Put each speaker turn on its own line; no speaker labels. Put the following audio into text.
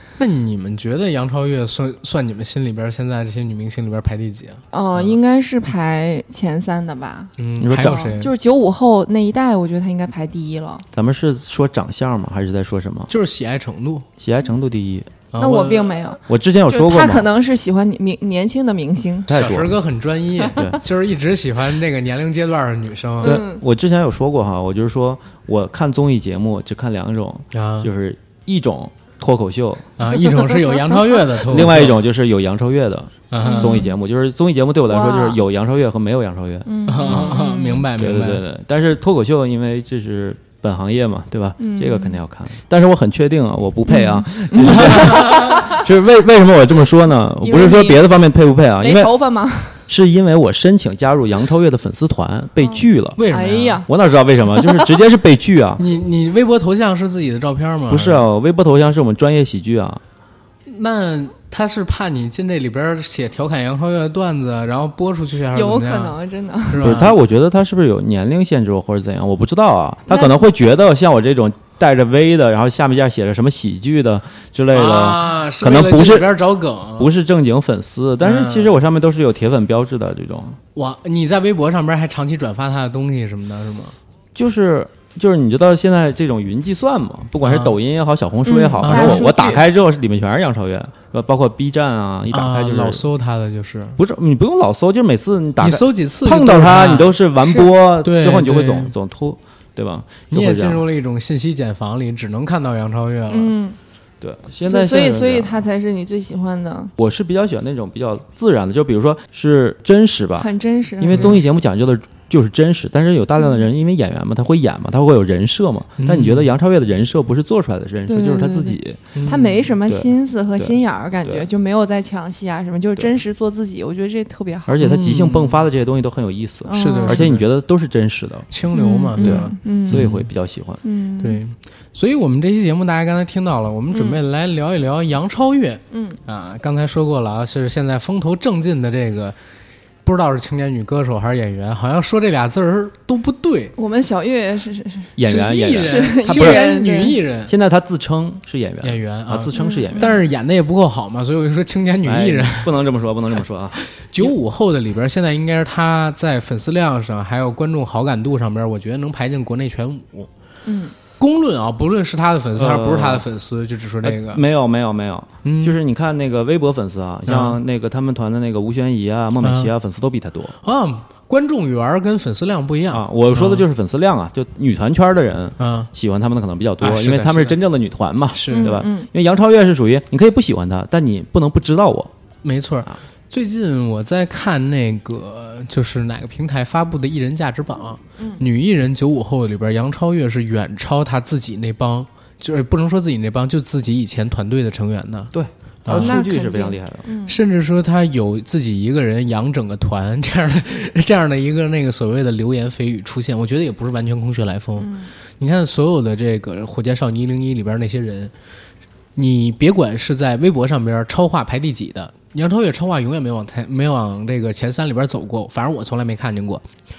那你们觉得杨超越算算你们心里边现在这些女明星里边排第几啊？
哦、应该是排前三的吧。
嗯，
你说
还
找
有
嗯
谁？
就是九五后那一代，我觉得她应该排第一了。
咱们是说长相吗？还是在说什么？
就是喜爱程度。
喜爱程度第一。
啊
那我并没有，
我之前有
就
说
是
过
她
吗？
可能是喜欢年年轻的明星。
太
小
多
陈
了。
哥很专一，
对
就是一直喜欢那个年龄阶段的女生啊
对，
嗯
我之前有说过哈，我就是说我看综艺节目只看两种，
啊
就是一种脱口秀，
啊！一种是有杨超越的，脱口秀
另外一种就是有杨超越的
啊
综艺节目。就是综艺节目对我来说就
哇
是有杨超越和没有杨超越。
嗯，
啊 明白
对
明
对对
白。
对，但是脱口秀因为这是本行业嘛，对吧？
嗯
这个肯定要看。但是我很确定啊，我不配啊，就是 就是为为什么我这么说呢？我
因为
不是说
你
别的方面配不配啊，因
没
为
头发吗？
是因为我申请加入杨超越的粉丝团被拒了。
为什么？！
哎，呀，
我哪知道为什么？就是直接是被拒 啊
嗯
你你微博头像是自己的照片吗？
不是啊，我微博头像是我们专业喜剧啊，
那他是怕你进这里边儿写调侃杨超越的段子，然后播出去还是怎
有
么
可
样？啊
能真的。
是
不
吧
是？他，我觉得他是不是有年龄限制或者怎样？我不知道啊，他
那
可能会觉得像我这种带着 V 的，然后下面架写着什么喜剧的之类的，
啊，是
可能
为了
不
进
是
里边儿找梗，
不是正经粉丝，但
嗯
是其实我上面都是有铁粉标志的这种，
哇，你在微博上边还长期转发他的东西什么的，是吗？
就是就是你知道现在这种云计算嘛，不管是
啊
抖音也好，小红书也好，
嗯
反正
大数据
我我打开之后是里面全是杨超越，呃，包括 B 站啊，一打开就
啊
是、
老搜他的就是，
不是你不用老搜，就是每次你打
你
开
搜几次
碰
就
到
是他，
你都是完播，
啊对
之后你就会
对
总总突，对吧？
你
就
也
会这
进
样
入了一种信息茧房里，只能看到杨超越了。
嗯，
对，现在
所以
现在
所以
是这样啊
他才是你最喜欢的，
我是比较喜欢那种比较自然的，就比如说是真实吧，
很真 实。
因为综艺节目讲究的就是真实，但是有大量的
嗯
人因为演员嘛，他会演嘛，他会有人设嘛
嗯。
但你觉得杨超越的人设不是做出来的人设，
对
就是他自己。
嗯
他没什么
对
心思和
对
心眼儿，感觉
对
就没有在抢戏啊什么，就是
对
真实做自己。我觉得这特别好。
而且他即兴
嗯
迸发的这些东西都很有意思，
嗯
是的，
嗯
而且你觉得都是真实的，
清流嘛，
嗯
对吧？
嗯，
所以会比较喜欢。
嗯，
对，所以我们这期节目大家刚才听到了，我们准备来聊一聊杨超越。
嗯
啊，刚才说过了啊，是现在风头正劲的这个，不知道是青年女歌手还是演员，好像说这俩字儿都不对。
我们小月月 是是是，
演员，
是
演
艺
员，
人，
他
青
不是
年女艺人，
现在他自称是演员
演员
啊，自称是演员，
但是演的也不够好嘛，所以我就说青年女艺人。
哎不能这么说，不能这么说啊。
九五后的里边，现在应该是她在粉丝量上，还有观众好感度上边，我觉得能排进国内前五。
嗯，
公论啊，不论是他的粉丝还是不是他的粉丝，就只说 这个
呃，没有没有没有，
嗯
就是你看那个微博粉丝啊，像那个他们团的那个吴宣仪啊、孟美
嗯
岐啊，粉丝都比他多
啊，观众缘儿跟粉丝量不一样
啊。我说的就是粉丝量啊，就女团圈的人
啊，
喜欢他们的可能比较多
啊，是的
因为他们
是
是
的
真正的女团嘛，
是
对吧？
嗯
因为杨超越是属于你可以不喜欢她，但你不能不知道我。
没错儿
啊。
最近我在看那个，就是哪个平台发布的艺人价值榜，
嗯
女艺人九五后里边，杨超越是远超她自己那帮，就是不能说自己那帮，就自己以前团队的成员的，
对，她
啊
的
那
数据是
肯
非常
定
厉害的。
甚至说她有自己一个人养整个团这样的这样的一个那个所谓的流言蜚语出现，我觉得也不是完全空穴来风。
嗯
你看所有的这个《火箭少女一零一》里边那些人，你别管是在微博上边超话排第几的，杨超越超话永远没往前没往这个前三里边走过，反正我从来没看见过。